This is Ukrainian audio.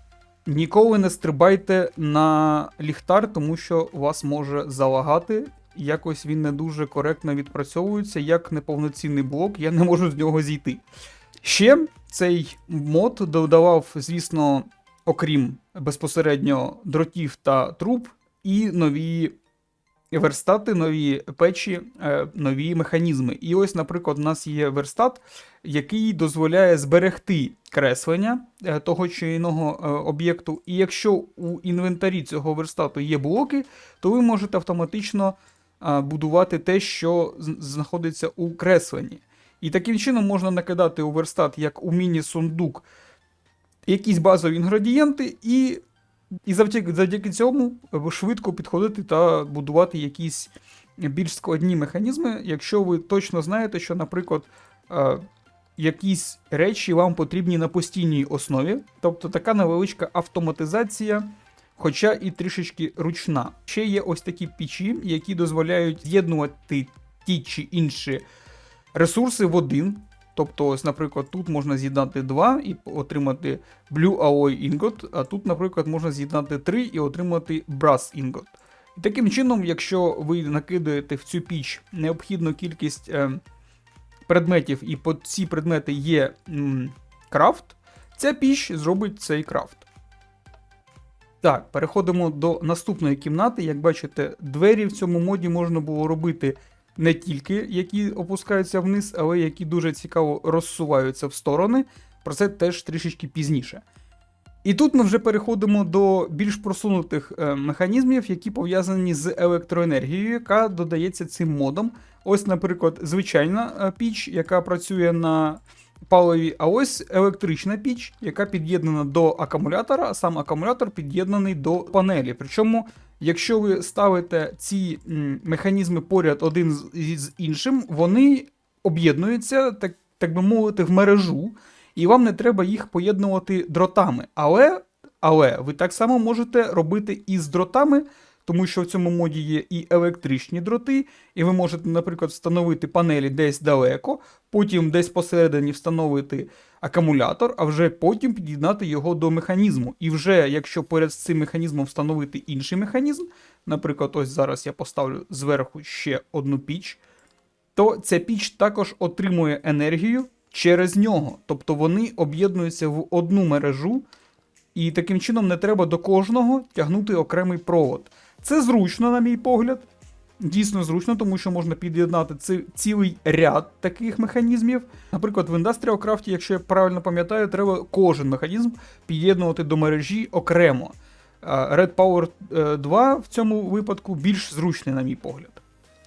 Ніколи не стрибайте на ліхтар, тому що вас може залагати. Якось він не дуже коректно відпрацьовується, як неповноцінний блок, я не можу з нього зійти. Ще цей мод додавав, звісно, окрім безпосередньо дротів та труб, і нові верстати, нові печі, е, нові механізми. І ось, наприклад, у нас є верстат, який дозволяє зберегти креслення е, того чи іного е, об'єкту. І якщо у інвентарі цього верстату є блоки, то ви можете автоматично будувати те, що знаходиться у кресленні. І таким чином можна накидати у верстат, як у міні-сундук, якісь базові інгредієнти, і, і завдяки, завдяки цьому е, швидко підходити та будувати якісь більш складні механізми, якщо ви точно знаєте, що, наприклад, е, якісь речі вам потрібні на постійній основі, тобто така невеличка автоматизація. Хоча і трішечки ручна. Ще є ось такі пічі, які дозволяють з'єднувати ті чи інші ресурси в один. Тобто, ось, наприклад, тут можна з'єднати 2 і отримати Blue Alloy Ingot, а тут, наприклад, можна з'єднати 3 і отримати Brass Ingot. І таким чином, якщо ви накидаєте в цю піч необхідну кількість е, предметів, і по ці предмети є м, крафт, ця піч зробить цей крафт. Так, переходимо до наступної кімнати. Як бачите, двері в цьому моді можна було робити не тільки які опускаються вниз, але які дуже цікаво розсуваються в сторони. Про це теж трішечки пізніше. І тут ми вже переходимо до більш просунутих е, механізмів, які пов'язані з електроенергією, яка додається цим модом. Ось, наприклад, звичайна е, піч, яка працює на паливі, а ось електрична піч, яка під'єднана до акумулятора, а сам акумулятор під'єднаний до панелі. Причому, якщо ви ставите ці механізми поряд один з, іншим, вони об'єднуються, так, так би мовити, в мережу, і вам не треба їх поєднувати дротами. Але, але ви так само можете робити і з дротами. Тому що в цьому моді є і електричні дроти, і ви можете, наприклад, встановити панелі десь далеко, потім десь посередині встановити акумулятор, а вже потім під'єднати його до механізму. І вже якщо поряд з цим механізмом встановити інший механізм, наприклад, ось зараз я поставлю зверху ще одну піч, то ця піч також отримує енергію через нього. Тобто вони об'єднуються в одну мережу, і таким чином не треба до кожного тягнути окремий провод. Це зручно, на мій погляд. Дійсно зручно, тому що можна під'єднати ці- цілий ряд таких механізмів. Наприклад, в Industrial Craft, якщо я правильно пам'ятаю, треба кожен механізм під'єднувати до мережі окремо. Red Power е, 2 в цьому випадку більш зручний, на мій погляд.